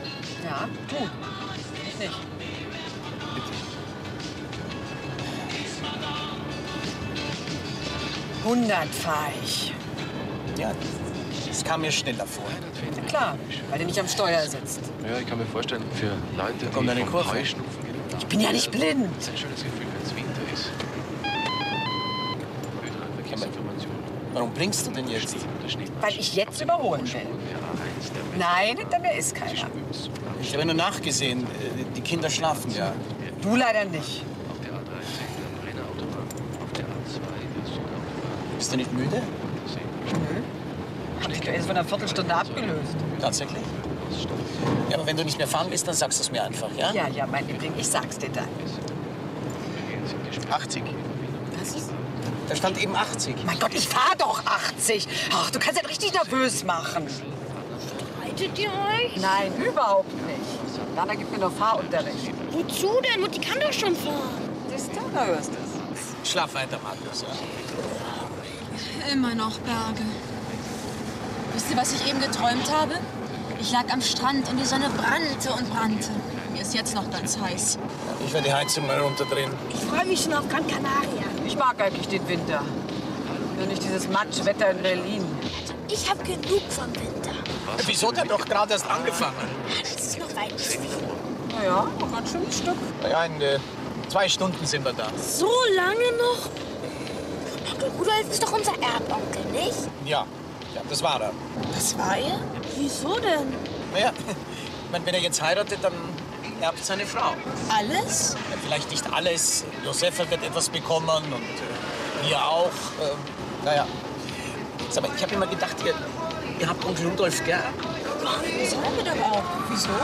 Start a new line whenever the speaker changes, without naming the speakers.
Ja, du. Ich nicht.
Bitte.
100 fahre ich.
Ja, das kam mir schneller vor.
Na klar, weil du nicht am Steuer sitzt.
Ja, ich kann mir vorstellen, für Leute,
kommt
die
eine
vom
Kurve.
Heuschnupfen getroffen
Ich bin ja nicht blind.
Das ist ein schönes Gefühl, wenn es Winter ist.
Warum bringst du denn jetzt?
Weil ich jetzt überholen will. Nein, hinter mir ist keiner.
Ich habe nur nachgesehen. äh, Die Kinder schlafen ja.
Du leider nicht.
Auf der A13 der Brenner Autobahn, auf der A2 der Südautobahn.
Bist du nicht müde?
Hab dich doch erst vor einer Viertelstunde abgelöst.
Tatsächlich? Ja, aber wenn du nicht mehr fahren willst, dann sagst du es mir einfach, ja?
Ja, ja, mein Liebling, ich sag's dir dann.
80.
Was?
Da stand eben 80.
Mein Gott, ich fahr doch 80. Ach, du kannst ja richtig nervös machen.
Reitet ihr euch?
Nein, überhaupt nicht. Lana gibt mir nur Fahrunterricht.
Wozu denn? Mutti kann doch schon fahren.
Siehst du, da hörst du es.
Schlaf weiter, Markus, ja?
Immer noch Berge. Wisst ihr, was ich eben geträumt habe? Ich lag am Strand und die Sonne brannte und brannte. Mir ist jetzt noch ganz heiß.
Ich werde die Heizung mal runterdrehen.
Ich freue mich schon auf Gran Canaria.
Ich mag eigentlich den Winter. Nur nicht dieses Matschwetter in Berlin.
Ich habe genug vom Winter.
Wieso denn doch gerade erst angefangen?
Es ist noch weit bis viel.
Na ja, noch ein schönes Stück.
Ja, in äh, zwei Stunden sind wir da.
So lange noch? Onkel Rudolf ist doch unser Erbonkel, nicht?
Ja, ja das war er.
Das war er? Wieso denn?
Naja, ich meine, wenn er jetzt heiratet, dann erbt seine Frau.
Alles?
Ja, vielleicht nicht alles. Josefa wird etwas bekommen und äh, wir auch. Ähm, naja. Mal, ich habe immer gedacht, ihr, ihr habt Onkel Rudolf gern.
Das haben wir doch auch. Wieso?